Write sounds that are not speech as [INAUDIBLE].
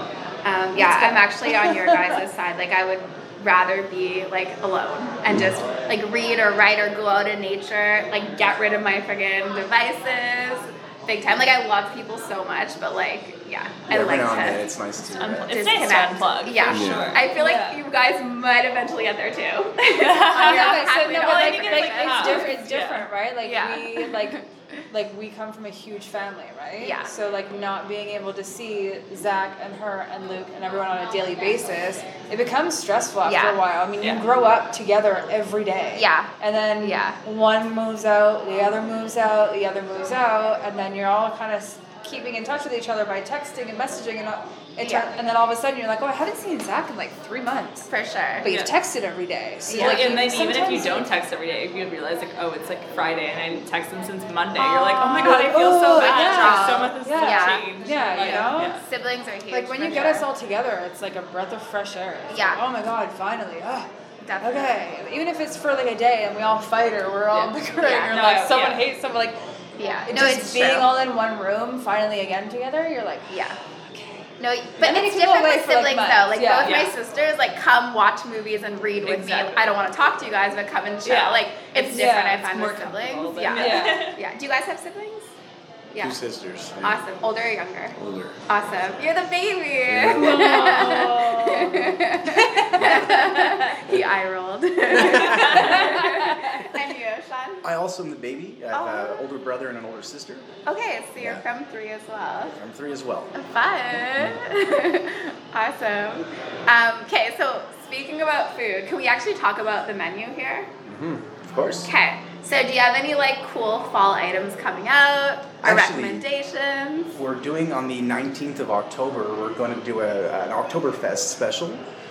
Um, yeah, I'm actually on [LAUGHS] your guys' side. Like, I would rather be like alone and just like read or write or go out in nature. Like, get rid of my friggin' devices. Big time. Like, I love people so much, but like, yeah, I Every like now and to. then it's nice to. uh, Unpl- Um, it's nice to disconnect. unplug. for Yeah. sure. I feel like Yeah. you guys might eventually get [LAUGHS] there too. [LAUGHS] Yeah, okay, so no, but Well, I like, think like, it's like it's how. different. It's Yeah. different, right? Like Yeah. we [LAUGHS] like like we come from a huge family, right? Yeah. So like not being able to see Zach and her and Luke and everyone on a daily basis, it becomes stressful after Yeah. a while. I mean, Yeah. you grow up together every day. Yeah. And then Yeah. one moves out, the other moves out, the other moves out, and then you're all kind of keeping in touch with each other by texting and messaging and all, it Yeah. turn- and then all of a sudden you're like, oh, I haven't seen Zach in like three months. For sure. But you've Yeah. texted every day. So Yeah. like, and then even if you sometimes- don't text every day, you realize like, oh, it's like Friday, and I didn't text them since Monday. You're like, oh my god, I feel Oh, so bad. yeah. Like, so much has Yeah. changed. Yeah, you Like, know? yeah. Siblings are huge. Like when for you get sure. us all together, it's like a breath of fresh air. It's Yeah. Like, oh my god, finally. Ugh. Definitely. Okay. Even if it's for like a day and we all fight or we're all Yeah. bickering Yeah. or No, like someone yeah. hates someone, like Yeah. it no, just it's being true. all in one room finally again together, you're like, Yeah. No, but And then it's you can go different away with for, like, siblings months. though. Like Yeah. both Yeah. my sisters, like come watch movies and read with Exactly. me. I don't want to talk to you guys, but come and chill. Yeah. Like it's Yeah, different. it's I find more with comfortable siblings. than- Yeah. yeah. [LAUGHS] yeah, Do you guys have siblings? Yeah. Two sisters. yeah. Awesome. Older or younger? Older. Awesome. You're the baby. [LAUGHS] he eye [LAUGHS] rolled. [LAUGHS] and you, Sean? I also am the baby. I have Oh. an older brother and an older sister. Okay, so you're Yeah. from three as well. I'm three as well. Fun. [LAUGHS] awesome. Um, okay, so speaking about food, can we actually talk about the menu here? Of course. Okay. So do you have any like cool fall items coming out or Actually- recommendations? We're doing on the 19th of October, we're going to do a, an Oktoberfest special.